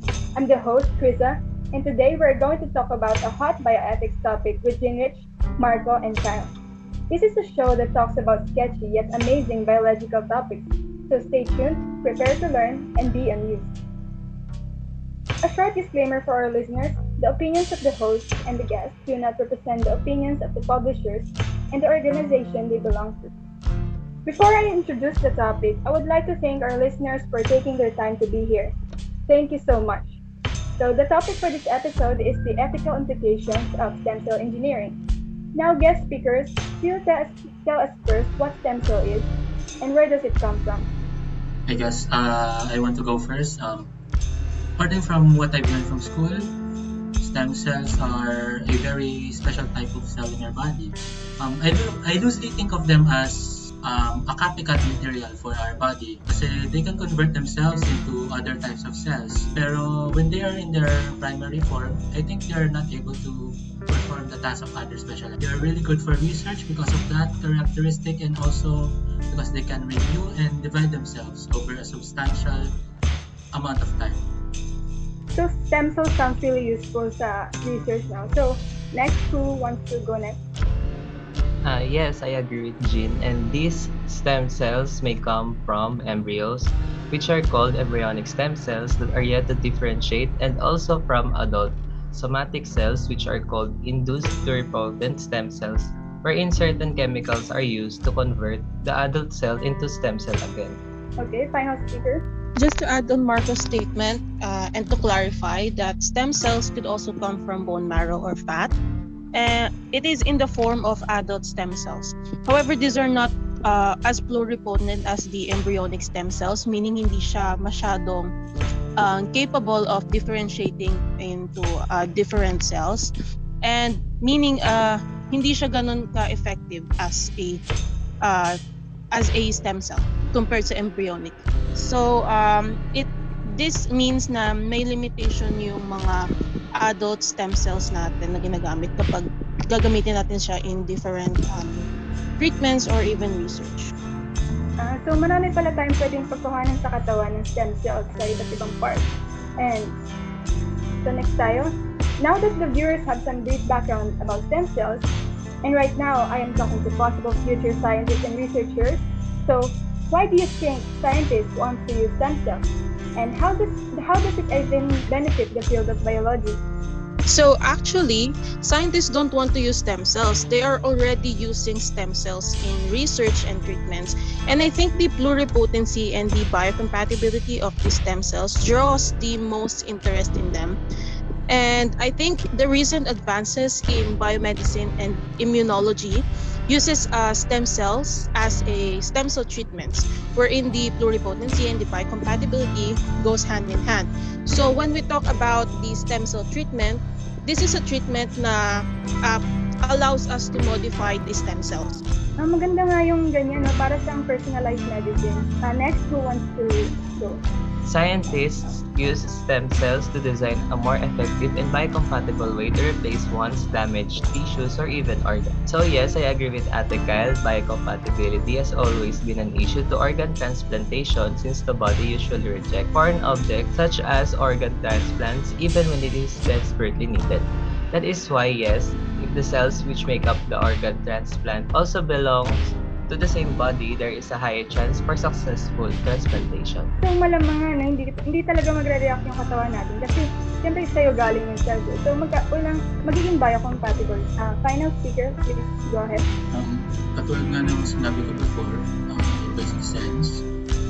I'm the host, Krisa, and today we're going to talk about a hot bioethics topic with Ginrich, Marco, and Kyle. This is a show that talks about sketchy yet amazing biological topics, so stay tuned, prepare to learn, and be amused. A short disclaimer for our listeners the opinions of the host and the guests do not represent the opinions of the publishers and the organization they belong to. Before I introduce the topic, I would like to thank our listeners for taking their time to be here. Thank you so much. So, the topic for this episode is the ethical implications of stem cell engineering. Now, guest speakers, please tell us, tell us first what stem cell is and where does it come from? I guess uh, I want to go first. Um, Starting from what I've learned from school, stem cells are a very special type of cell in your body. Um, I, do, I loosely think of them as um, a copycat material for our body kasi they can convert themselves into other types of cells. Pero when they are in their primary form, I think they are not able to perform the task of other special. They are really good for research because of that characteristic and also because they can renew and divide themselves over a substantial amount of time. So stem cells sounds really useful sa research now. So next, who wants to go next? Uh, yes, I agree with Jean. And these stem cells may come from embryos, which are called embryonic stem cells that are yet to differentiate, and also from adult somatic cells, which are called induced pluripotent stem cells, wherein certain chemicals are used to convert the adult cell into stem cell again. Okay, final speaker. Just to add on Marco's statement uh, and to clarify that stem cells could also come from bone marrow or fat, and it is in the form of adult stem cells. However, these are not uh, as pluripotent as the embryonic stem cells, meaning hindi siya masyadong uh, capable of differentiating into uh, different cells, and meaning uh, hindi siya ganun ka-effective as a uh, as a stem cell compared sa embryonic. So um, it this means na may limitation yung mga adult stem cells natin na ginagamit kapag gagamitin natin siya in different um, treatments or even research. Uh, so marami pala tayong pwedeng pagkuhanan sa katawan ng stem cells sa iba't ibang parts. And so next tayo. Now that the viewers have some brief background about stem cells, and right now I am talking to possible future scientists and researchers, so why do you think scientists want to use stem cells? And how does how does it even benefit the field of biology? So actually, scientists don't want to use stem cells. They are already using stem cells in research and treatments. And I think the pluripotency and the biocompatibility of the stem cells draws the most interest in them. And I think the recent advances in biomedicine and immunology uses uh, stem cells as a stem cell treatments wherein the pluripotency and the biocompatibility goes hand in hand. So when we talk about the stem cell treatment, this is a treatment na uh, allows us to modify the stem cells. Uh, maganda nga yung ganyan, no? para sa personalized medicine. Uh, next, who wants to go? Scientists use stem cells to design a more effective and biocompatible way to replace one's damaged tissues or even organs. So yes, I agree with Ate Kyle, biocompatibility has always been an issue to organ transplantation since the body usually rejects foreign objects such as organ transplants even when it is desperately needed. That is why yes, if the cells which make up the organ transplant also belongs to the same body, there is a higher chance for successful transplantation. So malamangan na hindi, hindi talaga magre-react yung katawan natin kasi siyempre sa'yo galing yung cell. So magka, ulang, magiging biocompatible. Uh, final speaker, please go ahead. Um, katulad nga ng sinabi ko before, um, in basic sense,